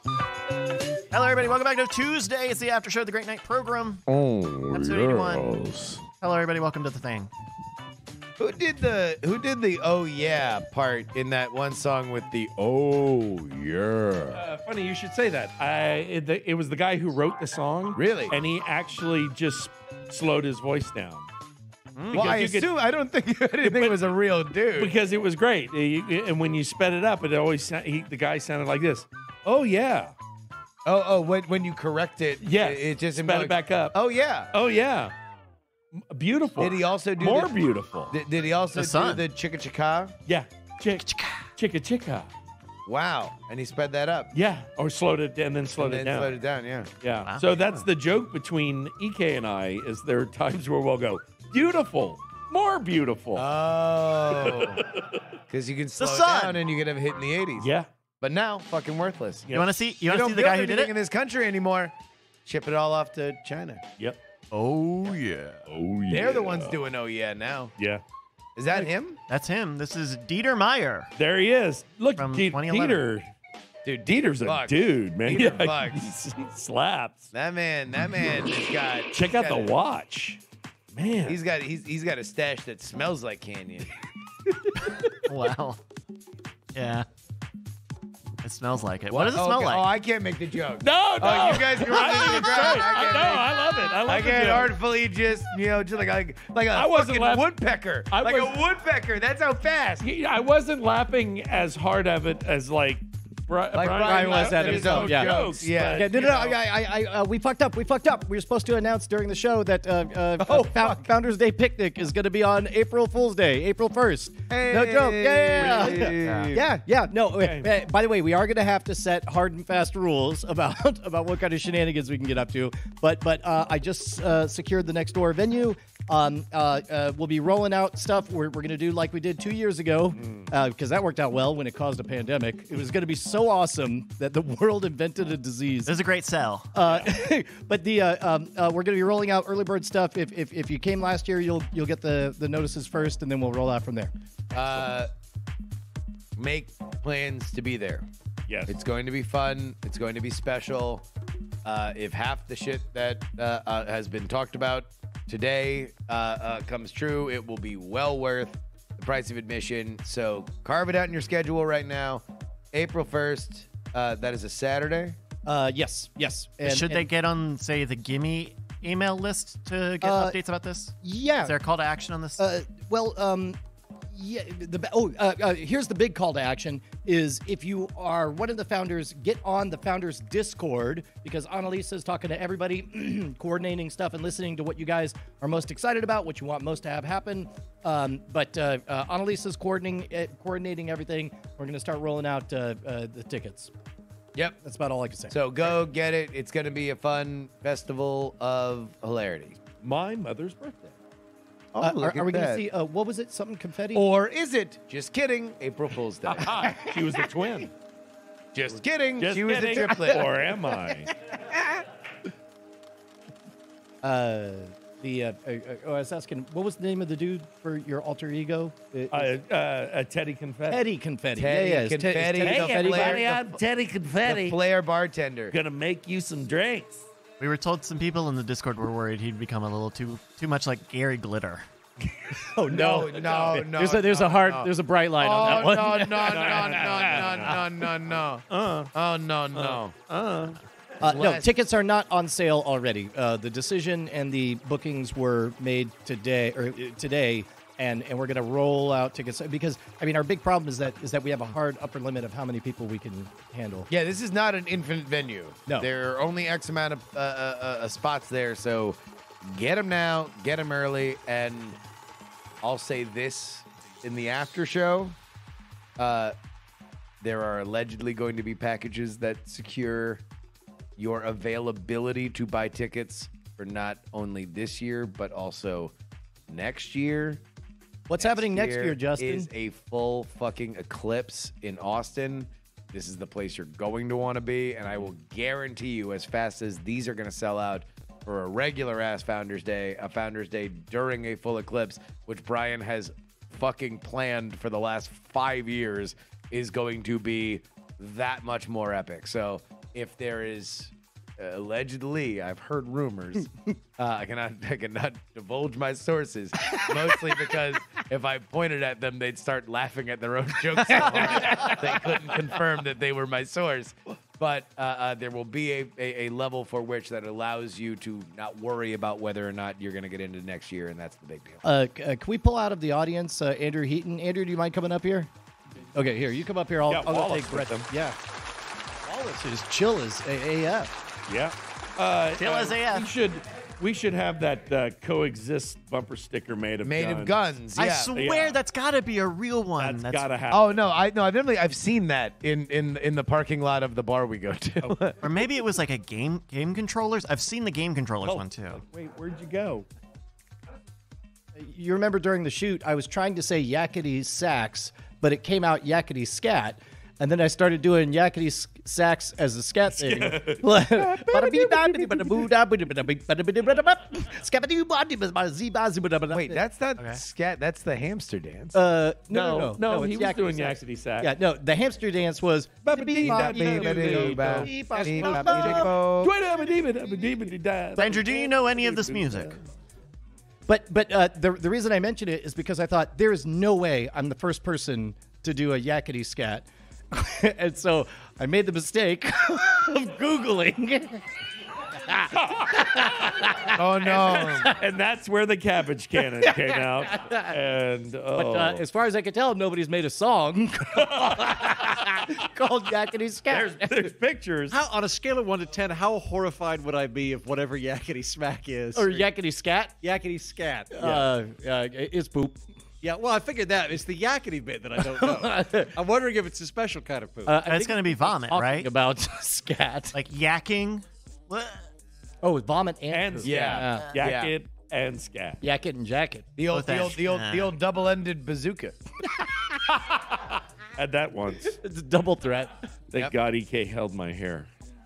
Hello, everybody. Welcome back to Tuesday. It's the after show of the Great Night program. Oh, Episode 81. Hello, everybody. Welcome to the thing. Who did the Who did the oh yeah part in that one song with the oh yeah? Uh, funny you should say that. I it, the, it was the guy who wrote the song. Really? And he actually just slowed his voice down Well, I you could- assume I don't think I didn't think it was a real dude. because it was great. You- you- And when you sped it up, it always he, the guy sounded like this. Oh yeah, oh oh when when you correct it, yeah. it, it just sped it back up. Oh yeah. Oh yeah, beautiful. Did he also do more the, beautiful? Did, did he also The do sun. the chicka chicka? yeah, chick, chicka chicka. chicka. Wow, and he sped that up. Yeah, or slowed it and then slowed and it down. slowed it down. Yeah. Yeah. Wow. So that's the joke between Ek and I is there are times where we'll go, beautiful, more beautiful. Oh, because you can slow it sun. down and you can have a hit in the '80s. yeah. But now, fucking worthless. You want to see? You You want to see the guy who did it? in this country anymore. Ship it all off to China. Yep. Oh yeah. Oh yeah. They're the ones doing oh yeah now. Yeah. Is that him? That's him. This is Dieter Meier. There he is. Look, From Die- 2011. Dieter. Dude, Dieter's a Bucks. dude, man. Dieter Yeah, Bucks. he slaps. That man, that man has got. Check he's out the got a- watch, man. He's got he's he's got a stash that smells like Canyon. Wow. yeah. It smells like it. What does it smell okay. like? Oh, I can't make the joke. no, oh, no. Oh, you guys can run into the I, ground. I I, can't no, make- I love it. I love I it. can't artfully just you know just like like like a I wasn't fucking laughing- woodpecker, I like was- a woodpecker. That's how fast. I wasn't laughing as hard of it as like, Bri- Like Brian, Brian was at his himself, own yeah. jokes, Yeah. but, Yeah, no, no, no. I, I, I, uh, we fucked up. We fucked up. We were supposed to announce during the show that uh, uh, Oh, uh, Founders Day picnic is going to be on April Fool's Day, April first. Hey. No joke. Yeah, yeah, yeah. Yeah, yeah. No. Okay. uh, by the way, we are going to have to set hard and fast rules about about what kind of shenanigans we can get up to. But but uh, I just uh, secured the next door venue. Um, uh, uh, we'll be rolling out stuff. We're, we're going to do like we did two years ago because that worked out well when it caused a pandemic. It was going to be so awesome that the world invented a disease. This is a great sell. Uh, but the uh, um, uh, we're going to be rolling out early bird stuff. If, if, if you came last year, you'll you'll get the, the notices first, and then we'll roll out from there. Uh, make plans to be there. Yes. It's going to be fun. It's going to be special. Uh, if half the shit that uh, uh, has been talked about today uh, uh, comes true, it will be well worth the price of admission. So carve it out in your schedule right now. April 1st. Uh, that is a Saturday. Uh, yes, yes. And, Should they and- get on, say, the Gimme email list to get Uh, updates about this? Yeah. Is there a call to action on this? Uh, well, um, yeah. The oh, uh, uh, here's the big call to action: is if you are one of the founders, get on the founders Discord because Annalisa is talking to everybody, coordinating stuff and listening to what you guys are most excited about, what you want most to have happen. Um, but uh, uh, Annalisa's coordinating uh, coordinating everything. We're gonna start rolling out uh, uh, the tickets. Yep. That's about all I can say. So go get it. It's going to be a fun festival of hilarity. My mother's birthday. Oh, Uh, are, are we going to see? Uh, what was it? Something confetti? Or is it? Just kidding. April Fool's Day. She was a twin. Just kidding. Just she was kidding. a triplet. Or am I? Uh, the uh, uh, uh, oh, I was asking, what was the name of the dude for your alter ego? Uh, Uh, uh, a Teddy Confetti. Teddy Confetti. Teddy yeah, yeah, Confetti. it's Teddy Hey, Confetti. everybody, I'm Teddy the Confetti. flair bartender. Gonna make you some drinks. We were told some people in the Discord were worried he'd become a little too too much like Gary Glitter. Oh No, no, no, no. There's a there's no, a hard no. there's a bright line Oh on that one. no, no, no, no, no, no, no, no. Uh, Oh no, no. uh. Uh, no, tickets are not on sale already. Uh, the decision and the bookings were made today or uh, today, and and we're gonna roll out tickets because I mean our big problem is that is that we have a hard upper limit of how many people we can handle. Yeah, this is not an infinite venue. No. there are only X amount of uh, uh, uh, spots there. So get them now, get them early, and I'll say this in the after show. Uh, there are allegedly going to be packages that secure your availability to buy tickets for not only this year but also next year. What's happening next year, Justin? Is a full fucking eclipse in Austin. This is the place you're going to want to be, and I will guarantee you, as fast as these are going to sell out for a regular ass Founders Day, a Founders Day during a full eclipse, which Brian has fucking planned for the last five years, is going to be that much more epic. So if there is allegedly, I've heard rumors. uh, I cannot, I cannot divulge my sources, mostly because if I pointed at them, they'd start laughing at their own jokes. so they couldn't confirm that they were my source. But uh, uh, there will be a, a, a level for which that allows you to not worry about whether or not you're going to get into next year, and that's the big deal. Uh, c- uh, can we pull out of the audience uh, Andrew Heaton? Andrew, do you mind coming up here? Okay, here you come up here. I'll, Yeah, I'll Wallace take Brett. them. Yeah, Wallace is chill as A- AF. Yeah. Uh, Chill as AF. We should we should have that uh, coexist bumper sticker made of Made guns. of guns. Yeah. I swear Yeah. that's got to be a real one. That's That's, gotta happen. Oh no, I no, I've definitely I've seen that in in in the parking lot of the bar we go to. Or maybe it was like a game game controllers. I've seen the game controllers Oh, one too. Wait, where'd you go? You remember during the shoot, I was trying to say yakety sax, but it came out yakety scat. And then I started doing yakety s- sax as a scat thing. Wait, that's not Okay. scat. That's the hamster dance. Uh, no, no, No, no, it's he was doing sax. yakety sax. Yeah, no, the hamster dance was. Andrew, do you know any of this music? But but uh, the the reason I mention it is because I thought there is no way I'm the first person to do a yakety scat, and so I made the mistake of googling. oh no! and that's where the cabbage cannon came out. And oh, But uh, as far as I can tell, nobody's made a song called yakety scat. there's, there's pictures. How, on a scale of one to ten, how horrified would I be if whatever yakety smack is or yakety scat. yakety scat? Uh, uh, it's poop. Yeah, well, I figured that it's the yakety bit that I don't know. I'm wondering if it's a special kind of poop. Uh, I It's going to be vomit, talking right? About scat. Like yakking. What? Oh, with vomit and, And Yeah. Uh, Yeah. Jacket and scat. Yakket and jacket. The old, the old, the old, the old double-ended bazooka. Had that once. It's a double threat. Thank Yep. God EK held my hair.